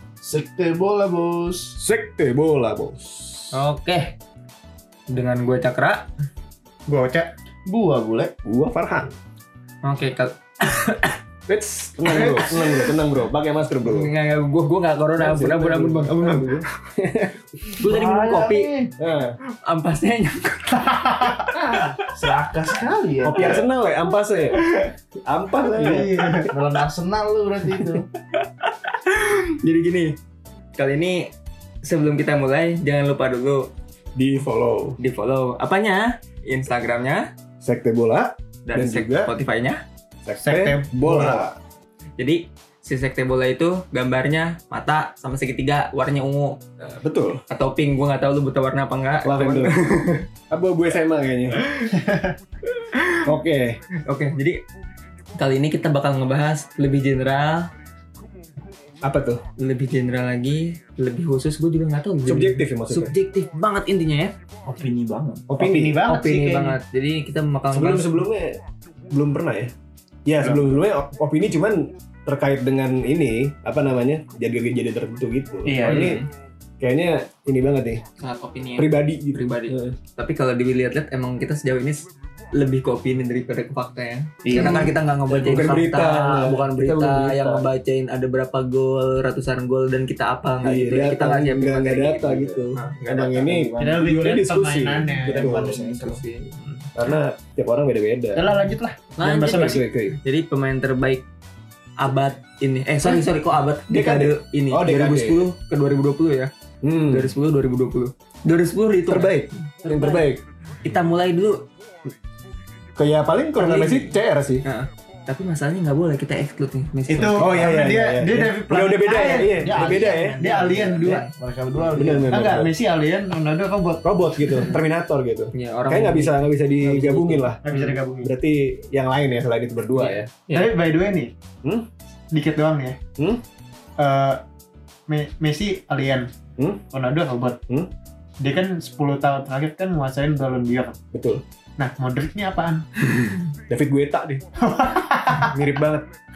Sekte bola bos. Sekte bola bos. Oke. Dengan gue Cakra. Gua Oca. Gua bule. Gua Farhan. Oke, kal Let's tenang bro, tenang bro, tenang bro. Pakai masker bro. Nggak, nggak, gue gue nggak corona, ampun ampun ampun bang, ampun ampun. Gue tadi minum Bahaya kopi, nih. Nah, ampasnya nyangkut. Serakah Ah, sekali ya. kopi Arsenal ya, ampas ya. Ampas ya. Iya. Dalam Arsenal lu berarti itu. Jadi gini, kali ini sebelum kita mulai jangan lupa dulu Di follow di follow apanya Instagramnya Sekte bola dan, Dan juga- Spotify-nya. Sekte, Sekte bola. Jadi si sekte bola itu gambarnya mata sama segitiga warnanya ungu Nah, betul. atau pink gue nggak tahu lu buta warna apa enggak Lavender. Abu-abu SMA kayaknya. Oke, Oke, jadi kali ini kita bakal ngebahas lebih general, apa tuh? lebih general lagi, lebih khusus. Gue juga nggak tahu. Subjektif ya maksudnya. Subjektif banget intinya ya. Opini banget. Opini. banget sih Opini kayaknya. banget. Jadi kita bakal Sebelum ngebahas- sebelumnya belum pernah ya. Ya sebelum sebelumnya opini cuman terkait dengan ini apa namanya jadi-jadi tertentu gitu. Iya, Oh, ini kayaknya ini banget nih Ya, sangat opini ya. pribadi gitu. pribadi. Heeh. Tapi kalau dilihat-lihat emang kita sejauh ini s- lebih ke opini daripada ke fakta ya. Iya. Karena kan kita nggak ngebacain Bukan fakta, berita, bukan kita berita, bukan berita. yang ngebacain ada berapa gol, ratusan gol dan kita apa nggak Iya, gitu. Kita nggak datang, siapin nggak- nggak materi data gitu. Nah, nggak Emang data. ini Kita Iya, lebih tujuannya lihat diskusi. permainannya Iya. Betul. daripada Diskusi. Karena tiap orang beda-beda. Iya, Udah lah lanjut lah. Nah, Jangan jadi- basa-basi. Oke, oke. Jadi pemain terbaik abad ini. Eh sorry sorry kok abad dekade, ini Oh, dekade. 2010 ke 2020 ya. Hmm. 2010 2020. 2010 itu Terbaik, yang terbaik. Kita mulai dulu. Kayak paling kalau nggak Paling- Messi CR sih. Nah, tapi masalahnya nggak boleh kita exclude nih. Messi. Itu Oh, iya, iya, dia dia iya, iya. dari Udah- udah beda ya, Dia iya, udah beda alien. ya. Dia alien dua. Mereka berdua Bener, lihat. bener, Enggak, bener. Messi alien, Ronaldo robot. Robot gitu, Terminator gitu. Ya, orang Kayak nggak bisa nggak bisa gitu. digabungin lah. Enggak bisa Hmm. digabungin. Berarti yang lain ya selain itu berdua ya. Iya. Tapi by the way nih, Hmm? dikit doang ya. Hmm? Eh, Me- Messi alien, Hmm? Ronaldo robot. Hmm? Dia kan 10 tahun terakhir kan nguasain Ballon d'Or. Betul. Nah, Modric ini apaan? David Guetta deh. Mirip banget.